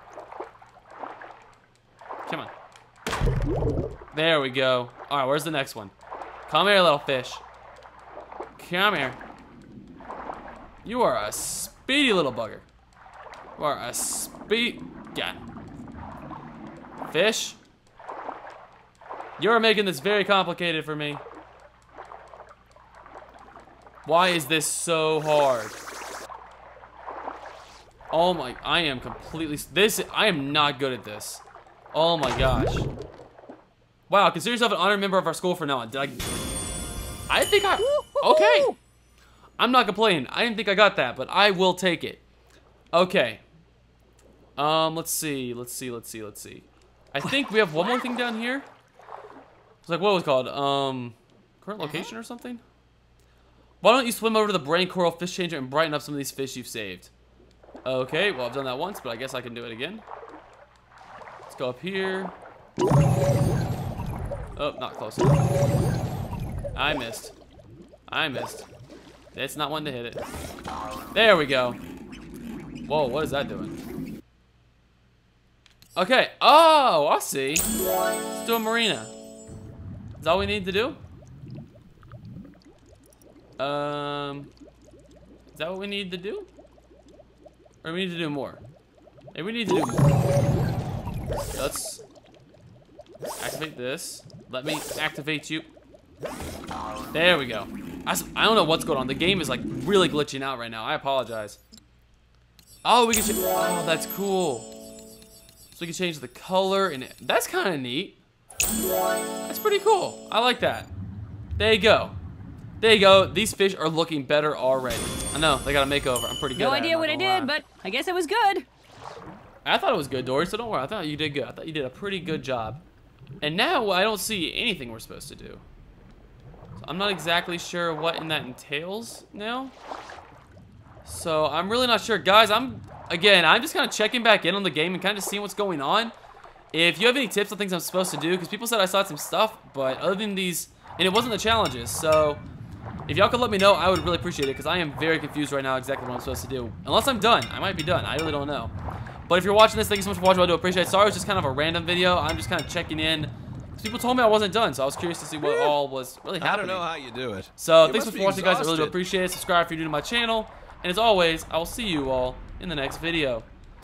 Come on. There we go. All right, where's the next one? Come here, little fish. Come here. You are a speedy little bugger. Are a speed... gun. Fish. You're making this very complicated for me. Why is this so hard? Oh my, I am completely, this, I am not good at this. Oh my gosh. Wow, consider yourself an honored member of our school for now. Did I, I think I, okay. I'm not complaining. I didn't think I got that, but I will take it. Okay. Um, let's see, let's see, let's see, let's see. I think we have one more thing down here. It's like, what was it called? Um, current location or something? Why don't you swim over to the brain coral fish changer and brighten up some of these fish you've saved? Okay, well, I've done that once, but I guess I can do it again. Let's go up here. Oh, not close enough. I missed. I missed. It's not one to hit it. There we go. Whoa, what is that doing? Okay. Oh, I see. Let's do a marina. Is that all we need to do? Um, is that what we need to do? Or we need to do more? Maybe we need to do more. Let's activate this. Let me activate you. There we go. I, I don't know what's going on. The game is like really glitching out right now. I apologize. Oh, we can. Oh, that's cool. So you can change the color and it, that's kind of neat. That's pretty cool. I like that. There you go. There you go. These fish are looking better already. I know, they got a makeover. I'm pretty good No idea it, what I did, but I guess it was good. I thought it was good, Dory, so don't worry. I thought you did good. I thought you did a pretty good job. And now I don't see anything we're supposed to do. So I'm not exactly sure what in that entails now. So I'm really not sure. Guys, I'm, again, I'm just kind of checking back in on the game and kind of seeing what's going on. If you have any tips on things I'm supposed to do, because people said I saw some stuff, but other than these, and it wasn't the challenges, so if y'all could let me know, I would really appreciate it because I am very confused right now exactly what I'm supposed to do. Unless I'm done. I might be done. I really don't know. But if you're watching this, thank you so much for watching. I do appreciate it. Sorry, it was just kind of a random video. I'm just kind of checking in. People told me I wasn't done, so I was curious to see what all was really happening. I don't know how you do it. So thanks for watching, exhausted. guys. I really do appreciate it. Subscribe if you're new to my channel. And as always, I will see you all in the next video.